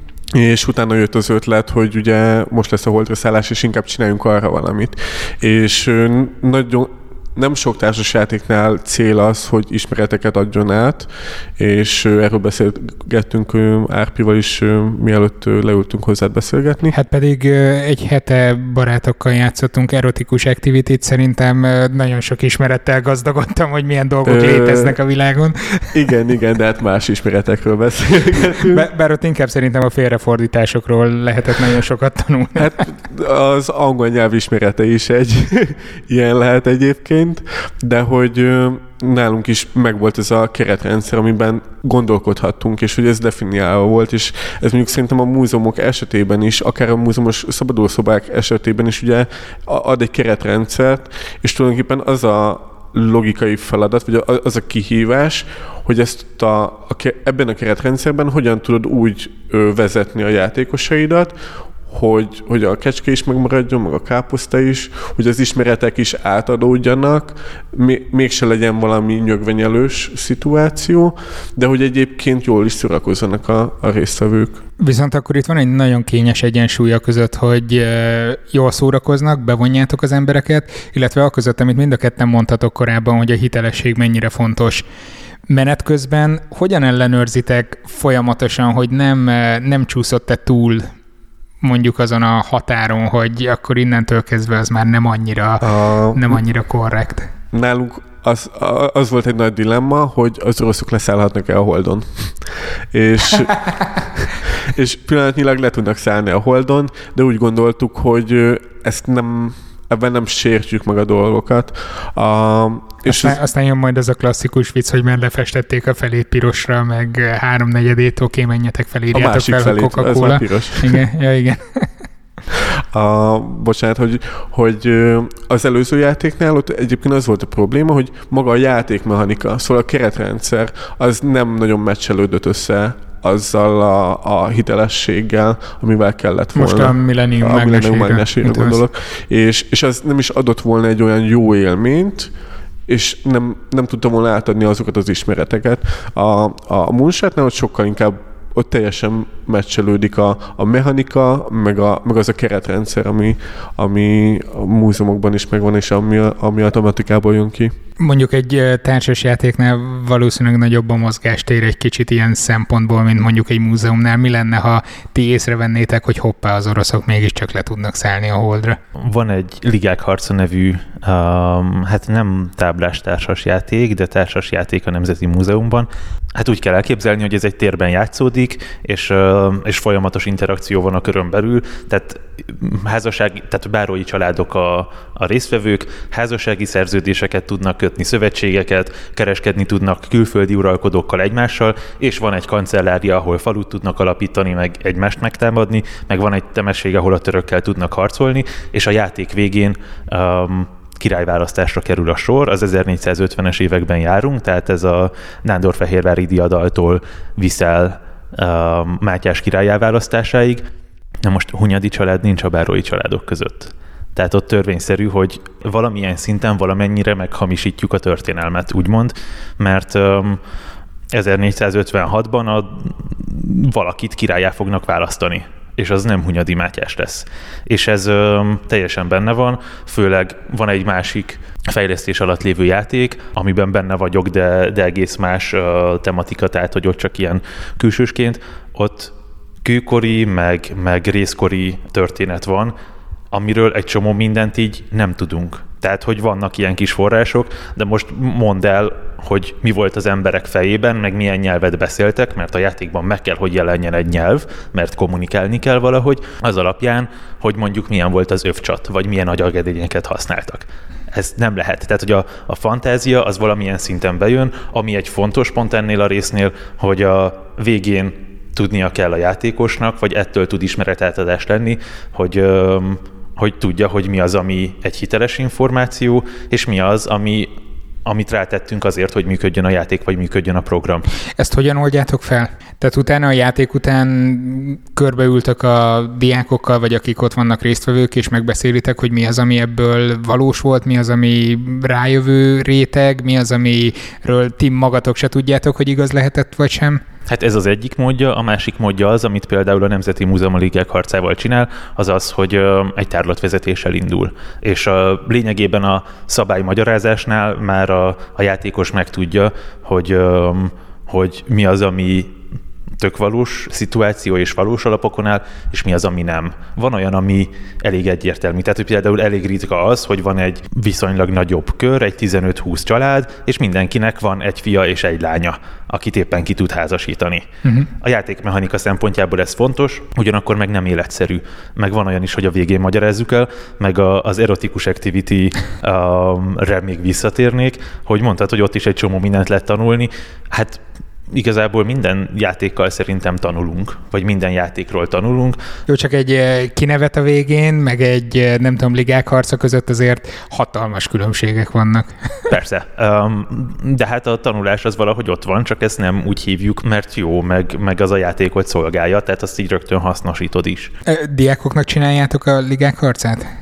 és utána jött az ötlet, hogy ugye most lesz a holdra szállás, és inkább csináljunk arra valamit. És nagyon, nem sok társasjátéknál cél az, hogy ismereteket adjon át, és erről beszélgettünk Árpival is, mielőtt leültünk hozzá beszélgetni. Hát pedig egy hete barátokkal játszottunk erotikus activity szerintem nagyon sok ismerettel gazdagodtam, hogy milyen dolgok léteznek a világon. Igen, igen, de hát más ismeretekről beszélgetünk. Be, bár ott inkább szerintem a félrefordításokról lehetett nagyon sokat tanulni. Hát az angol nyelv ismerete is egy ilyen lehet egyébként, egyébként, de hogy nálunk is megvolt ez a keretrendszer, amiben gondolkodhattunk, és hogy ez definiálva volt, és ez mondjuk szerintem a múzeumok esetében is, akár a múzeumos szabadulszobák esetében is ugye ad egy keretrendszert, és tulajdonképpen az a logikai feladat, vagy az a kihívás, hogy ezt a, a, ebben a keretrendszerben hogyan tudod úgy vezetni a játékosaidat, hogy, hogy a kecske is megmaradjon, meg a káposzta is, hogy az ismeretek is átadódjanak, mégse legyen valami nyögvenyelős szituáció, de hogy egyébként jól is szórakozzanak a, a résztvevők. Viszont akkor itt van egy nagyon kényes egyensúlya között, hogy jól szórakoznak, bevonjátok az embereket, illetve a között, amit mind a ketten mondhatok korábban, hogy a hitelesség mennyire fontos menet közben hogyan ellenőrzitek folyamatosan, hogy nem, nem csúszott-e túl mondjuk azon a határon, hogy akkor innentől kezdve az már nem annyira, a, nem annyira korrekt. Nálunk az, az volt egy nagy dilemma, hogy az oroszok leszállhatnak-e a Holdon. és, és pillanatnyilag le tudnak szállni a Holdon, de úgy gondoltuk, hogy ezt nem ebben nem sértjük meg a dolgokat. A, és aztán, ez... aztán jön majd az a klasszikus vicc, hogy már lefestették a felét pirosra, meg háromnegyedét, oké, menjetek fel, írjátok fel, felét, Coca-Cola. Ez piros. Igen, ja, igen. A, bocsánat, hogy, hogy az előző játéknál ott egyébként az volt a probléma, hogy maga a játékmechanika, szóval a keretrendszer az nem nagyon meccselődött össze azzal a, a hitelességgel, amivel kellett volna. Most a a Millennium Mágnesére gondolok. És, és az nem is adott volna egy olyan jó élményt, és nem, nem tudtam volna átadni azokat az ismereteket. A, a Moonshotnál ott sokkal inkább ott teljesen meccselődik a, a mechanika, meg, a, meg az a keretrendszer, ami, ami a múzeumokban is megvan, és ami, ami automatikából jön ki. Mondjuk egy társas játéknál valószínűleg nagyobb a mozgástér egy kicsit ilyen szempontból, mint mondjuk egy múzeumnál. Mi lenne, ha ti észrevennétek, hogy hoppá, az oroszok mégiscsak le tudnak szállni a holdra? Van egy Ligák harca nevű, um, hát nem táblás társas játék, de társas játék a Nemzeti Múzeumban. Hát úgy kell elképzelni, hogy ez egy térben játszódik, és, és folyamatos interakció van a körön belül, tehát házasság, tehát bárói családok a, a résztvevők, házassági szerződéseket tudnak kötni, szövetségeket, kereskedni tudnak külföldi uralkodókkal egymással, és van egy kancellária, ahol falut tudnak alapítani, meg egymást megtámadni, meg van egy temesség, ahol a törökkel tudnak harcolni, és a játék végén um, királyválasztásra kerül a sor. Az 1450-es években járunk, tehát ez a Nándor-Fehérvári diadaltól viszel um, Mátyás királyá választásáig. Na most Hunyadi család nincs a bárói családok között. Tehát ott törvényszerű, hogy valamilyen szinten valamennyire meghamisítjuk a történelmet, úgymond, mert um, 1456-ban a, valakit királyá fognak választani és az nem Hunyadi Mátyás lesz. És ez teljesen benne van, főleg van egy másik fejlesztés alatt lévő játék, amiben benne vagyok, de, de egész más ö, tematika, tehát hogy ott csak ilyen külsősként, ott kőkori, meg, meg részkori történet van, amiről egy csomó mindent így nem tudunk. Tehát, hogy vannak ilyen kis források, de most mondd el, hogy mi volt az emberek fejében, meg milyen nyelvet beszéltek, mert a játékban meg kell, hogy jelenjen egy nyelv, mert kommunikálni kell valahogy, az alapján, hogy mondjuk milyen volt az övcsat, vagy milyen agyagedényeket használtak. Ez nem lehet. Tehát, hogy a, a fantázia az valamilyen szinten bejön, ami egy fontos pont ennél a résznél, hogy a végén tudnia kell a játékosnak, vagy ettől tud ismeretátadás lenni, hogy hogy tudja, hogy mi az, ami egy hiteles információ, és mi az, ami amit rátettünk azért, hogy működjön a játék, vagy működjön a program. Ezt hogyan oldjátok fel? Tehát utána a játék után körbeültök a diákokkal, vagy akik ott vannak résztvevők, és megbeszélitek, hogy mi az, ami ebből valós volt, mi az, ami rájövő réteg, mi az, amiről ti magatok se tudjátok, hogy igaz lehetett, vagy sem? Hát ez az egyik módja, a másik módja az, amit például a Nemzeti Múzeum a Ligák harcával csinál, az az, hogy egy tárlatvezetéssel indul. És a, lényegében a szabálymagyarázásnál már a, a játékos megtudja, hogy, hogy mi az, ami tök valós szituáció és valós alapokon áll, és mi az, ami nem. Van olyan, ami elég egyértelmű. Tehát hogy például elég ritka az, hogy van egy viszonylag nagyobb kör, egy 15-20 család, és mindenkinek van egy fia és egy lánya, akit éppen ki tud házasítani. Uh-huh. A játékmechanika szempontjából ez fontos, ugyanakkor meg nem életszerű. Meg van olyan is, hogy a végén magyarázzuk el, meg a, az erotikus activity-re um, még visszatérnék, hogy mondtad, hogy ott is egy csomó mindent lehet tanulni. Hát igazából minden játékkal szerintem tanulunk, vagy minden játékról tanulunk. Jó, csak egy eh, kinevet a végén, meg egy eh, nem tudom, ligák harca között azért hatalmas különbségek vannak. Persze, de hát a tanulás az valahogy ott van, csak ezt nem úgy hívjuk, mert jó, meg, meg az a játékot szolgálja, tehát azt így rögtön hasznosítod is. Eh, diákoknak csináljátok a ligák harcát?